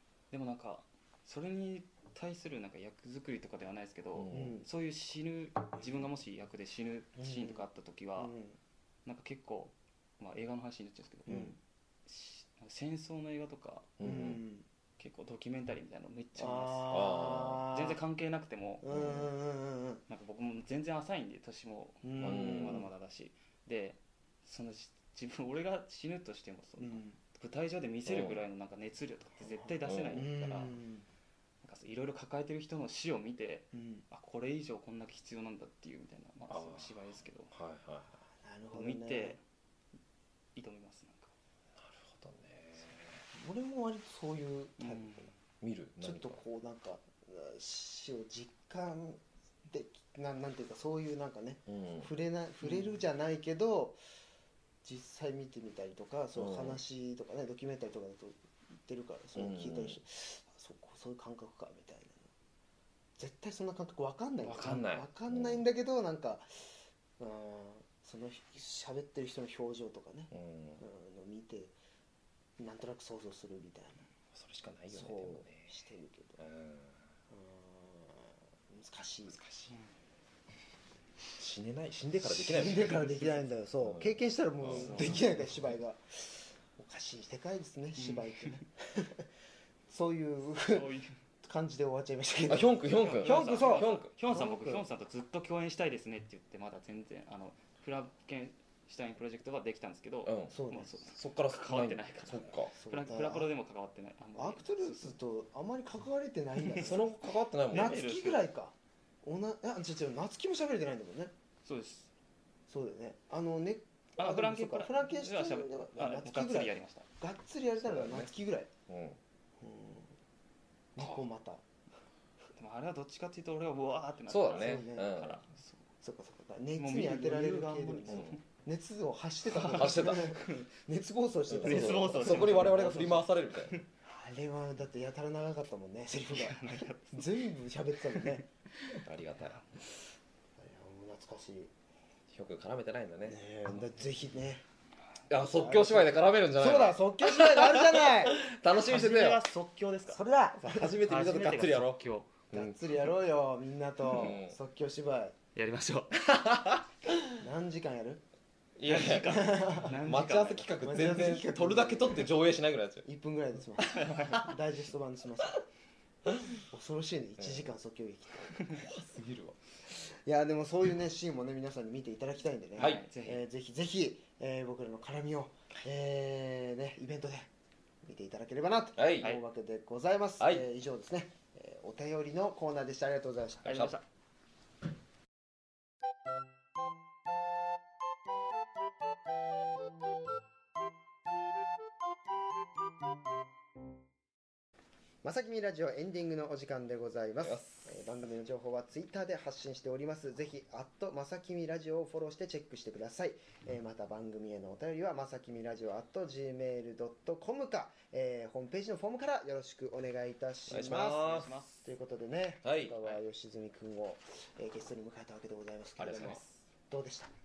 でもなんかそれに対するなんか役作りとかではないですけど、うんそういう死ぬ自分がもし役で死ぬシーンとかあった時は、うんなんか結構、まあ、映画の話になっちゃうんですけうど、んし戦争の映画とかうんうん結構ドキュメンタリーみたいなのめっちゃ見まああす全然関係なくてもうんうんうんうんなんか僕も全然浅いんで年もうまんだまだだし、でそのし自分俺が死ぬとしてもそのうん舞台上で見せるぐらいのなんか熱量とかって絶対出せないかうらなんんかそういろいろ抱えてる人の死を見てうんあこれ以上こんだけ必要なんだっていうみたいな、まああ、ー芝居ですけどはいはいなるなるほどね見て挑みますなんかほど俺ねも割とそういうタイプ見るちょっとこうなんかうん死を実感できななんていうかそういうなんかね何かうん触れな触れるじゃないけど、実際見てみたりとかそううん話とかね、ドキュメンタリーとかだと言ってるからそれ聞いたりして、あそこそういう感覚かみたいな絶対そんな感覚わかんないわかんないわかんないんだけど、なんかうんその人喋ってる人の表情とかね、うんうん、の見てなんとなく想像するみたいそれしかなないよねそうでもねしてるけどうんうん難しい難しい死ねない死んでからできない死んでからできないんだよそう、うん経験したらもうんうできないから芝居がおかしい世界ですね芝居ってね、 そういうそう いう感じで終わっちゃいましたけどあヒョンクヒョンクヒョンクそうヒョンクヒョンさん僕ヒヒョン君ョンさんとずっと共演したいですねって言ってまだ全然あのフラケンシュタインプロジェクトができたんですけど、うんそうねもうそうそっから関わってないからそっかそうフラだフラプロでも関わってないあんまりアクトルーツとあまり関われてないんだよその関わってないもんね夏希ぐらいかおなあ違う違う夏希も喋れてないんだもんねそうですそうだよねあのねああフランケンそうかフランケンシュタインシではあ夏が希っぐつらりいやりましたがっつりやれたのがそうだね夏希ぐらいうんうん猫またでもあれはどっちかっていうと俺はうわーってなるそうだねそううねだかんらそうそっかそっかだから熱に当てられる系でもいいですねうん熱を発してた方が 発してた 熱暴走してたプレス暴走そうそうそこに我々が振り回されるみたいなあれはだってやたら長かったもんねセリフが全部喋ってた もんねありがたいあれはもう懐かしいよく絡めてないんだねねえだぜひねいや即興芝居で絡めるんじゃないそうだ即興芝居があるじゃ ない楽しみにしててよは即興ですかそれだ初めて見たとがっつりやろう今うがっつりやろうよみんなとうん即興芝居日やりましょう何時間やるいやいや待ち合わせ企画全待ち合わせ企画然撮るだけ撮って上映しないぐらいですよ1分ぐらいで 済ますダイジェスト版で済ます恐ろしいね1時間即興劇ってすぎるわいやでもそういうねシーンもね皆さんに見ていただきたいんでねはいぜひえーぜひぜひ、えー僕らの絡みを、えーね、イベントで見ていただければなとはい思うわけでございます、はいえー以上ですね、えーお便りのコーナーでしたありがとうございましたありがとうございましたまさきみラジオエンディングのお時間でございますありがとうえー番組の情報はツイッターで発信しておりますぜひ「アットまさきみラジオ」をフォローしてチェックしてください、えーまた番組へのお便りはまさきみラジオ at gmail.com か、えーホームページのフォームからよろしくお願いいたしまお願いすしますお願いしますということでね、はい今回は吉住君を、えーゲストに迎えたわけでございますけあれりがどともうございますどうでした